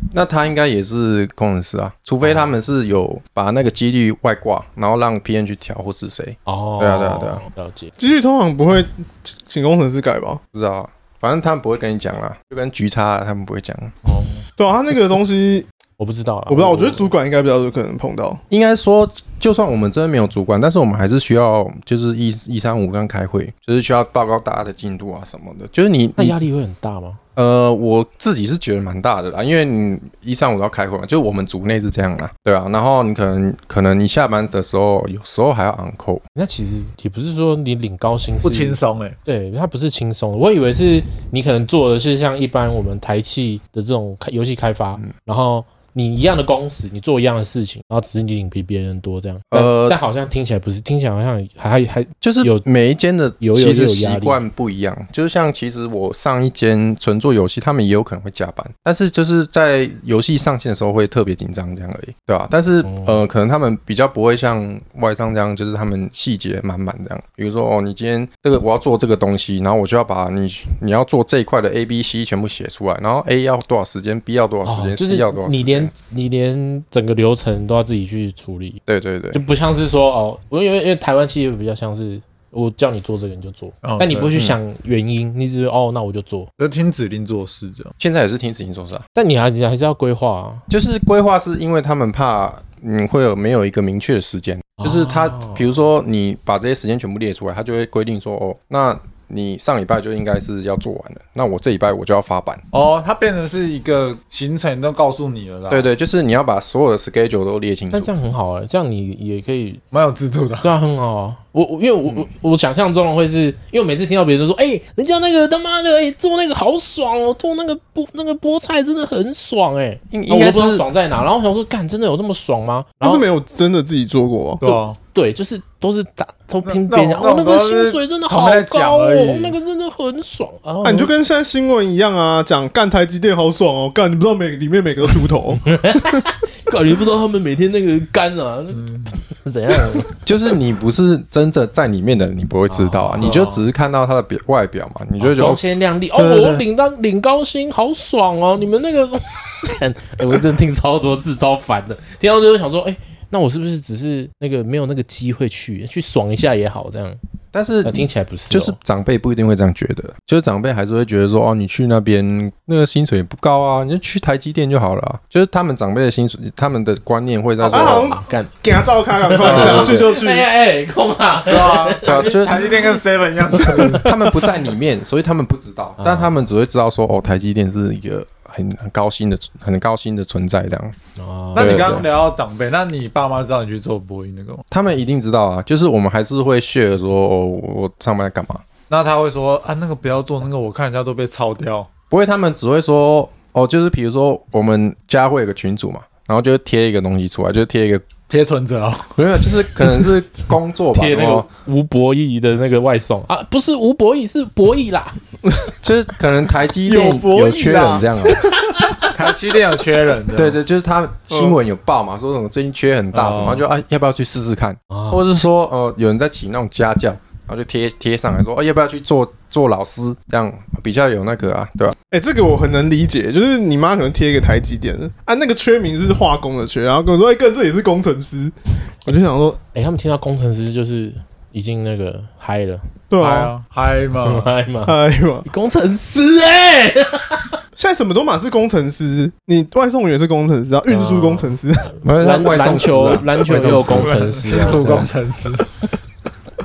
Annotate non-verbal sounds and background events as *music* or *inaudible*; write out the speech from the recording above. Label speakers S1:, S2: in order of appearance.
S1: 那他应该也是工程师啊，除非他们是有把那个几率外挂，然后让 PN 去调或是谁，
S2: 哦，
S1: 对啊对啊对啊，
S2: 了解
S3: 继续通常不会请工程师改吧？
S1: 不知道啊。反正他们不会跟你讲啦，就跟局差啊他们不会讲。
S4: 哦，
S3: 对啊，他那个东西
S2: 我不知道啦，
S3: 我不知道，我觉得主管应该比较有可能碰到。
S1: 应该说，就算我们真的没有主管，但是我们还是需要，就是一一三五跟开会，就是需要报告大家的进度啊什么的。就是你
S2: 那
S1: 你
S2: 压力会很大吗？
S1: 呃，我自己是觉得蛮大的啦，因为你一上午要开会嘛，就是我们组内是这样啦，对啊。然后你可能可能你下班的时候，有时候还要 on call，
S2: 那其实也不是说你领高薪是
S4: 不轻松哎。
S2: 对，它不是轻松的。我以为是你可能做的是像一般我们台企的这种开游戏开发，
S1: 嗯
S2: 然后你一样的工时，你做一样的事情，然后只是你领比别人多这样。但
S1: 呃
S2: 但好像听起来不是，听起来好像还还还
S1: 就是
S2: 有
S1: 每一间的
S2: 有
S1: 其
S2: 有
S1: 实
S2: 有
S1: 习
S2: 压力
S1: 惯不一样。就是像其实我上一间纯做游戏，他们也有可能会加班，但是就是在游戏上线的时候会特别紧张这样而已，对吧、但是
S2: 哦
S1: 呃，可能他们比较不会像外商这样，就是他们细节满满这样。比如说哦，你今天这个我要做这个东西，然后我就要把你你要做这一块的 A、B、C 全部写出来，然后 A 要多少时间，B 要多少时
S2: 哦
S1: 间、
S2: 就
S1: c
S2: 是
S1: 要多少时间，
S2: 你连你连整个流程都要自己去处理，
S1: 对对对
S2: 就，不像是说哦，我因为因为台湾企业比较像是我叫你做这个你就做，
S4: 哦
S2: 但你
S4: 对
S2: 不会去
S1: 嗯
S2: 想原因，你只是哦那我就做，
S4: 就听指令做事这样。
S1: 现在也是听执行做事啊。
S2: 但你还你还是要规划啊。
S1: 就是规划是因为他们怕嗯会有没有一个明确的时间，就是他
S2: 哦
S1: 比如说你把这些时间全部列出来，他就会规定说哦，那你上礼拜就应该是要做完了，那我这礼拜我就要发版。
S4: 哦，它变成是一个行程都告诉你了啦，
S1: 对，对，就是你要把所有的 schedule 都列清
S2: 啊但
S1: 楚
S2: 这。样很好哎、这样你也可以
S4: *laughs* 蛮有制度的。
S2: 对啊，很好啊。我我因为我
S4: 嗯
S2: 我我想象中的会是，因为我每次听到别人说，哎、人家那个他妈的，哎、做那个好爽哦，做那个菠那个菠菜真的很爽哎、
S1: 应
S2: 然后
S1: 应
S2: 我
S1: 该是
S2: 都不知道爽在哪，然后我想说，干，真的有这么爽吗？
S4: 哦
S2: 然
S3: 他
S2: 后
S3: 是没有真的自己做过啊，
S4: 对啊，
S2: 对，就是都是打都拼
S4: 那
S2: 别人，
S4: 那
S2: 哦，
S4: 我
S2: 那
S4: 们
S2: 个
S4: 都是
S2: 薪水真的
S4: 旁
S2: 好
S4: 边在讲
S2: 高哦，
S4: 而已
S2: 哦那个真的很爽啊。
S3: 啊，你就跟现在新闻一样啊，讲干台积电好爽哦，干你不知道每里面每个都秃
S2: *laughs*
S3: 头，
S2: 搞你不知道他们每天那个肝啊，
S4: 嗯
S2: 那 *laughs* 怎样？啊
S1: 就是你不是真正在里面的，你不会知道啊，
S4: 哦
S1: 你就只是看到他的表外表嘛，你就会觉得
S2: 光
S1: 哦
S2: 鲜亮丽哦，
S1: 对对对
S2: 我领到领高薪，好爽哦！你们那个， *laughs* 看，哎，我真的听超多次，超烦的，听到就会想说，哎、那我是不是只是那个没有那个机会去去爽一下也好，这样？
S1: 但是
S2: 那听起来不是、哦，
S1: 就是长辈不一定会这样觉得，就是长辈还是会觉得说，哦，你去那边那个薪水也不高啊，你就去台积电就好了啊、就是他们长辈的薪水，他们的观念会在说，
S3: 啊好
S1: 哦
S3: 像
S2: 干，
S3: 给他照开，赶快
S2: *laughs*
S3: 想去就去
S2: 哎。呀哎，干嘛？
S4: 对啊，
S1: 对啊就是
S4: 台积电跟 Seven 一样，
S1: 他们不在里面， *laughs* 所以他们不知道，但他们只会知道说，哦，台积电是一个很很高薪的很高薪的存在这样。
S2: 哦
S4: 那你
S1: 对啊
S4: 刚刚聊到长辈，那你爸妈知道你去做播音那个吗？
S1: 他们一定知道啊，就是我们还是会 share 说，哦，我上班在干嘛？
S4: 那他会说啊，那个不要做，那个我看人家都被抄掉。
S1: 不会，他们只会说，哦，就是比如说我们家会有个群组嘛，然后就会贴一个东西出来，就贴一个
S4: 贴存折哦，
S1: 没有，就是可能是工作吧，
S2: *laughs* 贴那
S1: 然后
S2: 个吴博义的那个外送啊，不是吴博义，是博义啦。
S1: 就是可能台积
S3: 有
S1: 电
S3: 博弈啦
S1: 有缺人这样啊，
S4: *laughs* 台积电有缺人的，
S1: 对，对，就是他新闻有报嘛，说什么最近缺很大什么，
S4: 哦
S1: 就啊要不要去试试看，
S2: 啊
S1: 或者是说呃有人在请那种家教，然后就贴贴上来说哦要不要去做做老师，这样比较有那个啊，对吧？
S3: 哎、这个我很能理解，就是你妈可能贴一个台积电啊，那个缺名是化工的缺，然后跟我说，哎、哥这也是工程师，我就想说，
S2: 哎、他们听到工程师就是已经那个嗨了，
S3: 对
S4: 嗨
S3: 啊，
S4: 啊，嗨 *laughs*
S2: 很
S4: 嘛，
S2: 嗨嘛。
S3: 哎呦，
S2: 工程师哎、
S3: 现在什么都满是工程师，你外送员是工程师
S2: 哦
S3: 啊，运输工程师，
S1: 没有像
S2: 篮
S1: 外
S2: 篮
S1: 送师
S2: 球
S1: 啊
S2: 篮球也有工程师、
S4: 新
S2: 啊，
S4: 竹工程师。 *laughs*